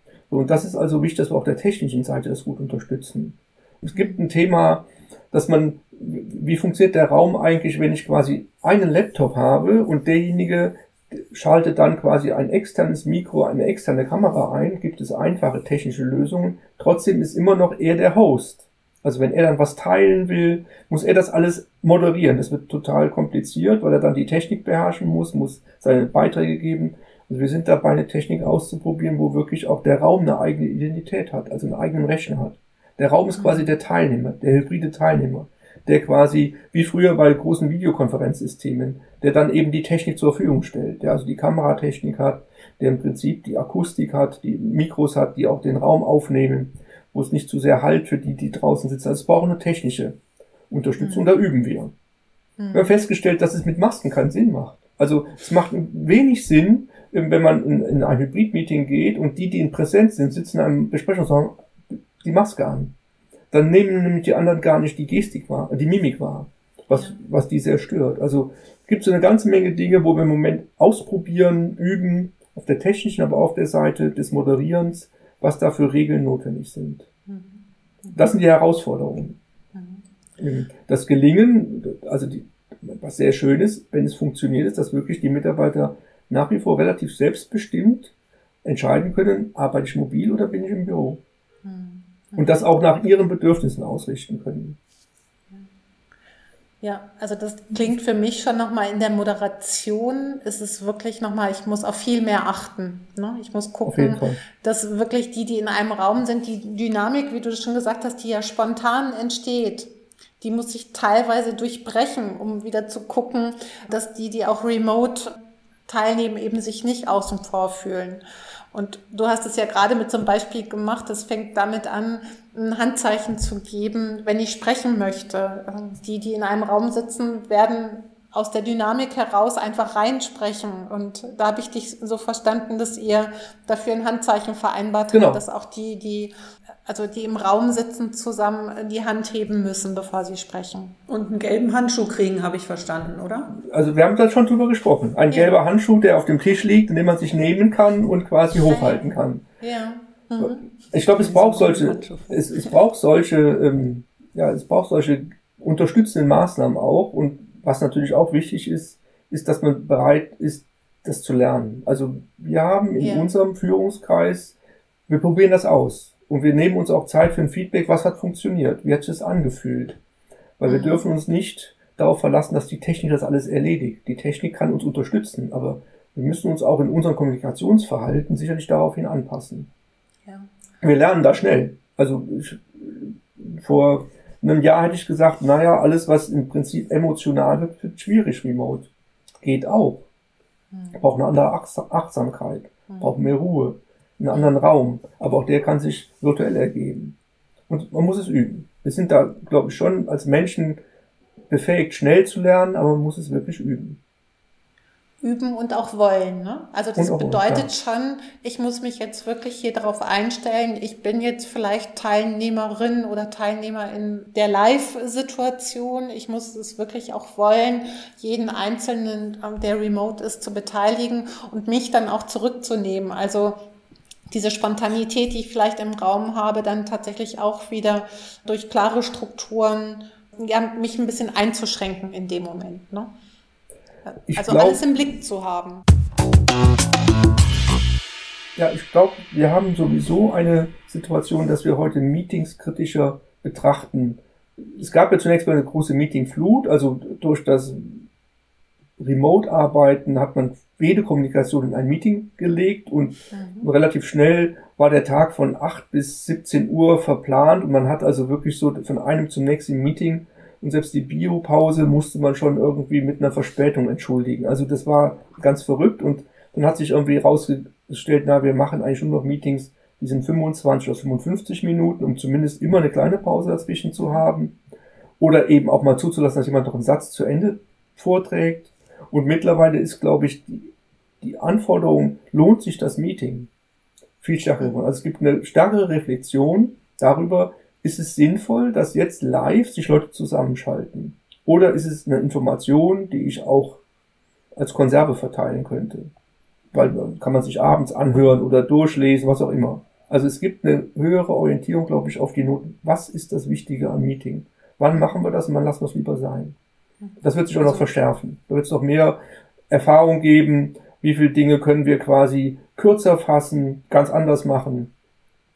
Und das ist also wichtig, dass wir auf der technischen Seite das gut unterstützen. Es gibt ein Thema, dass man, wie funktioniert der Raum eigentlich, wenn ich quasi einen Laptop habe und derjenige schaltet dann quasi ein externes Mikro, eine externe Kamera ein, gibt es einfache technische Lösungen. Trotzdem ist immer noch er der Host. Also wenn er dann was teilen will, muss er das alles moderieren. Das wird total kompliziert, weil er dann die Technik beherrschen muss, muss seine Beiträge geben. Also wir sind dabei, eine Technik auszuprobieren, wo wirklich auch der Raum eine eigene Identität hat, also einen eigenen Rechner hat. Der Raum ist quasi der Teilnehmer, der hybride Teilnehmer, der quasi, wie früher bei großen Videokonferenzsystemen, der dann eben die Technik zur Verfügung stellt, der also die Kameratechnik hat, der im Prinzip die Akustik hat, die Mikros hat, die auch den Raum aufnehmen wo es nicht zu sehr halt für die, die draußen sitzen. Also es braucht eine technische Unterstützung, mhm. da üben wir. Mhm. Wir haben festgestellt, dass es mit Masken keinen Sinn macht. Also es macht wenig Sinn, wenn man in, in ein Hybrid-Meeting geht und die, die in Präsenz sind, sitzen in einem Besprechungsraum die Maske an. Dann nehmen nämlich die anderen gar nicht die Gestik wahr, die Mimik wahr, was, was die sehr stört. Also es gibt so eine ganze Menge Dinge, wo wir im Moment ausprobieren, üben, auf der technischen, aber auch auf der Seite des Moderierens, was da für Regeln notwendig sind. Das sind die Herausforderungen. Das Gelingen, also die, was sehr schön ist, wenn es funktioniert, ist, dass wirklich die Mitarbeiter nach wie vor relativ selbstbestimmt entscheiden können, arbeite ich mobil oder bin ich im Büro. Und das auch nach ihren Bedürfnissen ausrichten können. Ja, also das klingt für mich schon nochmal in der Moderation ist es wirklich nochmal, ich muss auf viel mehr achten. Ne? Ich muss gucken, dass wirklich die, die in einem Raum sind, die Dynamik, wie du schon gesagt hast, die ja spontan entsteht, die muss ich teilweise durchbrechen, um wieder zu gucken, dass die, die auch remote teilnehmen, eben sich nicht außen vor fühlen. Und du hast es ja gerade mit zum Beispiel gemacht, das fängt damit an, ein Handzeichen zu geben, wenn ich sprechen möchte. Die, die in einem Raum sitzen, werden aus der Dynamik heraus einfach reinsprechen. Und da habe ich dich so verstanden, dass ihr dafür ein Handzeichen vereinbart Genau. habt, dass auch die, die, also die im Raum sitzen, zusammen die Hand heben müssen, bevor sie sprechen. Und einen gelben Handschuh kriegen, habe ich verstanden, oder? Also wir haben da schon drüber gesprochen. Ein Ja. gelber Handschuh, der auf dem Tisch liegt, in dem man sich nehmen kann und quasi hochhalten kann. Ja. Mhm. Ich glaube, es braucht solche, es, es braucht solche, ähm, ja, es braucht solche unterstützenden Maßnahmen auch. Und was natürlich auch wichtig ist, ist, dass man bereit ist, das zu lernen. Also wir haben in Ja. unserem Führungskreis, wir probieren das aus. Und wir nehmen uns auch Zeit für ein Feedback, was hat funktioniert, wie hat sich das angefühlt. Weil wir Mhm. dürfen uns nicht darauf verlassen, dass die Technik das alles erledigt. Die Technik kann uns unterstützen, aber wir müssen uns auch in unserem Kommunikationsverhalten sicherlich daraufhin anpassen. Ja. Wir lernen da schnell. Also ich, vor einem Jahr hätte ich gesagt, naja, alles, was im Prinzip emotional wird, wird schwierig remote. Geht auch. Braucht eine andere Achs- Achtsamkeit, braucht mehr Ruhe, einen anderen Raum. Aber auch der kann sich virtuell ergeben. Und man muss es üben. Wir sind da, glaube ich, schon als Menschen befähigt, schnell zu lernen, aber man muss es wirklich üben. Üben und auch wollen. Ne? Also das Und bedeutet schon, ich muss mich jetzt wirklich hier darauf einstellen. Ich bin jetzt vielleicht Teilnehmerin oder Teilnehmer in der Live-Situation. Ich muss es wirklich auch wollen, jeden Einzelnen, ähm, der remote ist, zu beteiligen und mich dann auch zurückzunehmen. Also diese Spontanität, die ich vielleicht im Raum habe, dann tatsächlich auch wieder durch klare Strukturen, ja, mich ein bisschen einzuschränken in dem Moment. Ne? Ich also glaub- alles im Blick zu haben. Ja, ich glaube, wir haben sowieso eine Situation, dass wir heute Meetings kritischer betrachten. Es gab ja zunächst mal eine große Meetingflut, also durch das Remote-Arbeiten hat man jede Kommunikation in ein Meeting gelegt und relativ schnell war der Tag von 8 bis 17 Uhr verplant und man hat also wirklich so von einem zum nächsten Meeting und selbst die Biopause musste man schon irgendwie mit einer Verspätung entschuldigen. Also das war ganz verrückt und dann hat sich irgendwie rausgestellt, na, wir machen eigentlich nur noch Meetings, die sind 25 oder 55 Minuten, um zumindest immer eine kleine Pause dazwischen zu haben. Oder eben auch mal zuzulassen, dass jemand noch einen Satz zu Ende vorträgt. Und mittlerweile ist, glaube ich, die, die Anforderung, lohnt sich das Meeting? Viel stärker geworden. Also es gibt eine stärkere Reflexion darüber, ist es sinnvoll, dass jetzt live sich Leute zusammenschalten? Oder ist es eine Information, die ich auch als Konserve verteilen könnte? Weil dann kann man sich abends anhören oder durchlesen, was auch immer. Also es gibt eine höhere Orientierung, glaube ich, auf die Noten. Was ist das Wichtige am Meeting? Wann machen wir das und wann lassen wir es lieber sein? Das wird sich auch noch verschärfen. Da wird es noch mehr Erfahrung geben, wie viele Dinge können wir quasi kürzer fassen, ganz anders machen,